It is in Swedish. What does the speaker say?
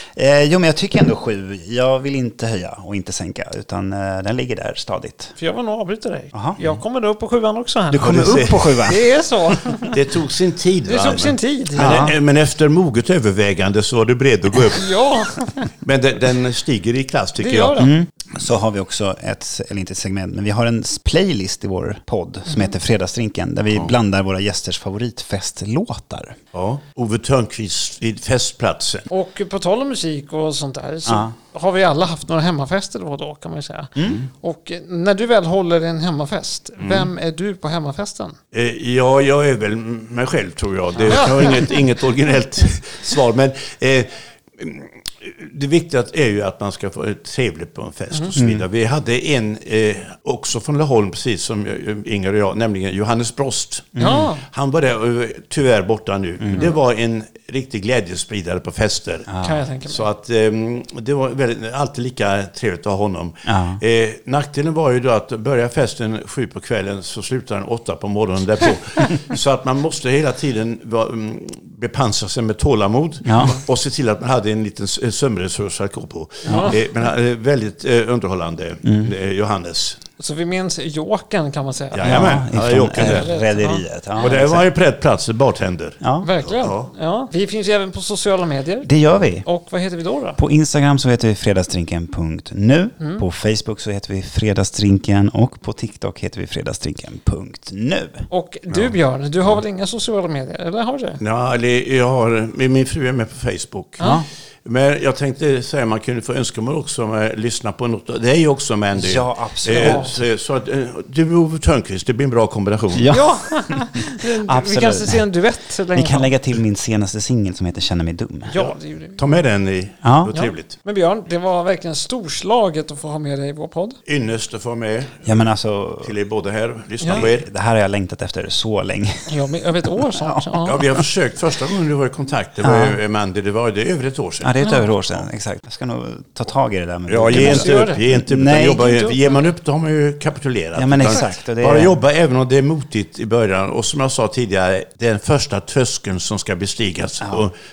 Eh, jo, men jag tycker ändå sju. Jag vill inte höja och inte sänka, utan eh, den ligger där stadigt. För jag vill nog avbryta dig. Aha. Jag kommer upp på sjuan också här. Du nu. kommer du ser. upp på sjuan. Det är så. Det tog sin tid. Det va? tog sin tid. Men, men, eh, men efter moget övervägande så var du beredd att gå upp. Ja, Men den, den stiger i klass det tycker jag. gör det. så har vi också ett, eller inte ett segment, men vi har en playlist i vår podd Mm. som heter Fredagsdrinken där vi blandar våra gästers favoritfestlåtar. Ja. Ove Thörnqvist vid festplatsen. Och på tal om musik och sånt där så Ja. har vi alla haft några hemmafester då och då kan man ju säga. Och eh, när du väl håller en hemmafest, vem är du på hemmafesten? Eh, Ja, jag är väl mig själv tror jag. Det jag har inget, inget originellt svar. Men eh, det viktiga är ju att man ska få ett trevligt på en fest och så vidare. Vi hade en, eh, också från Laholm, precis som eh, Inger och jag, nämligen Johannes Brost. Ja. Han var där, och är tyvärr borta nu. Mm. Det var en riktig glädjespridare på fester. Kan jag tänka mig. Så att ehm, det var väldigt, alltid lika trevligt att ha honom. Ja. Eh, nackdelen var ju då att börjar festen sju på kvällen så slutar den åtta på morgonen därpå. så att man måste hela tiden va, mm, bepansra sig med tålamod Ja. och se till att man hade en liten s- sömnresurs att gå på. Eh, men han är väldigt eh, underhållande, Mm. eh, Johannes. Så vi minns Jåken kan man säga. Ja. Jajamän, ja, jag åker eh, där. Rederiet. Ja, och det exakt. var ju på rätt plats, bartender. ja. Verkligen. Ja. Ja. Vi finns ju även på sociala medier. Det gör vi. Och vad heter vi då? då? På Instagram så heter vi fredagsdrinken.nu. Mm. På Facebook så heter vi fredagsdrinken och på TikTok heter vi fredagsdrinken.nu. Och du Björn, du har väl inga sociala medier? Eller har du? Ja, eller jag har, min min fru är med på Facebook. Ja. Men jag tänkte säga man kunde få önskemål också om att lyssna på något. Det är ju också Mandy. Ja, absolut. Eh, så- Så att, eh, du och Ove Thörnqvist, det blir en bra kombination. Ja, vi Absolut. kanske ser en duett så länge. Ni kan lägga till min senaste singel som heter Känner mig dum. Ja, det gjorde vi. Ta med den, i. Ja. det var Ja. trevligt. Men Björn, det var verkligen storslaget att få ha med dig i vår podd. Ynnest att få med Ja men alltså, till er båda här, lyssna Ja. på er. det här har jag längtat efter så länge. Ja, men över ett år snart. Ja, Ja. vi har försökt. Första gången du var i kontakt, det var ju Mandy, det var det är över ett år Ja sedan. det är ett över år sedan, exakt. Jag ska nog ta tag i det där med Ja, boken ge måste inte göra upp. det. Ge inte upp. Nej, Nej, jobba, ge inte upp. Ger man upp, då har man ju kapitulerat. Ja men Utan- exakt. Och det Bara jobba även om det är motigt i början. Och som jag sa tidigare, det är den första tröskeln som ska bestigas. Och